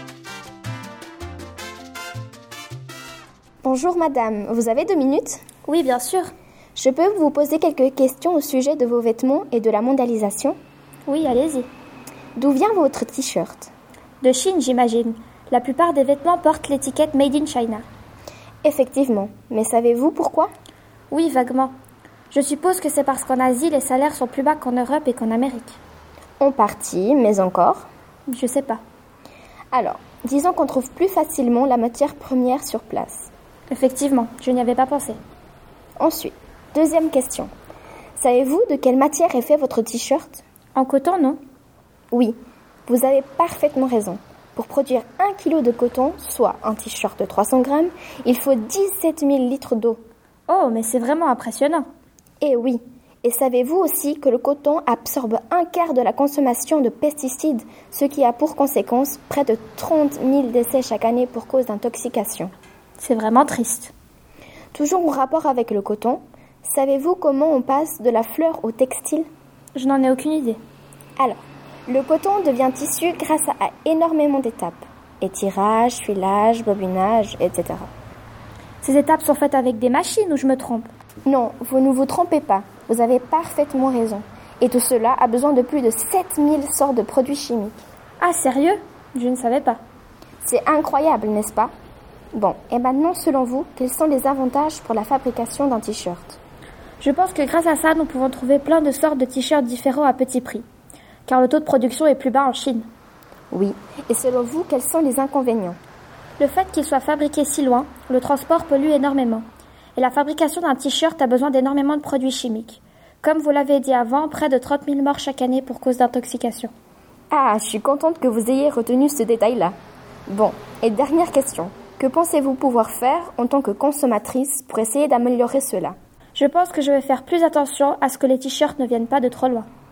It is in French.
Bonjour madame, vous avez deux minutes Oui, bien sûr. Je peux vous poser quelques questions au sujet de vos vêtements et de la mondialisation Oui, allez-y. D'où vient votre t-shirt De Chine, j'imagine. La plupart des vêtements portent l'étiquette Made in China. Effectivement, mais savez-vous pourquoi Oui, vaguement. Je suppose que c'est parce qu'en Asie, les salaires sont plus bas qu'en Europe et qu'en Amérique. En partie, mais encore. Je sais pas. Alors, disons qu'on trouve plus facilement la matière première sur place. Effectivement, je n'y avais pas pensé. Ensuite, deuxième question. Savez-vous de quelle matière est fait votre t-shirt En coton, non Oui, vous avez parfaitement raison. Pour produire 1 kg de coton, soit un t-shirt de 300 grammes, il faut 17 000 litres d'eau. Oh, mais c'est vraiment impressionnant. Eh oui, et savez-vous aussi que le coton absorbe un quart de la consommation de pesticides, ce qui a pour conséquence près de 30 000 décès chaque année pour cause d'intoxication C'est vraiment triste. Toujours en rapport avec le coton, savez-vous comment on passe de la fleur au textile Je n'en ai aucune idée. Alors, le coton devient tissu grâce à énormément d'étapes. Étirage, filage, bobinage, etc. Ces étapes sont faites avec des machines ou je me trompe Non, vous ne vous trompez pas, vous avez parfaitement raison. Et tout cela a besoin de plus de 7000 sortes de produits chimiques. Ah, sérieux Je ne savais pas. C'est incroyable, n'est-ce pas Bon, et maintenant, selon vous, quels sont les avantages pour la fabrication d'un t-shirt Je pense que grâce à ça, nous pouvons trouver plein de sortes de t-shirts différents à petit prix, car le taux de production est plus bas en Chine. Oui, et selon vous, quels sont les inconvénients Le fait qu'ils soient fabriqués si loin, le transport pollue énormément. Et la fabrication d'un t-shirt a besoin d'énormément de produits chimiques. Comme vous l'avez dit avant, près de 30 000 morts chaque année pour cause d'intoxication. Ah, je suis contente que vous ayez retenu ce détail-là. Bon, et dernière question. Que pensez-vous pouvoir faire en tant que consommatrice pour essayer d'améliorer cela Je pense que je vais faire plus attention à ce que les t-shirts ne viennent pas de trop loin.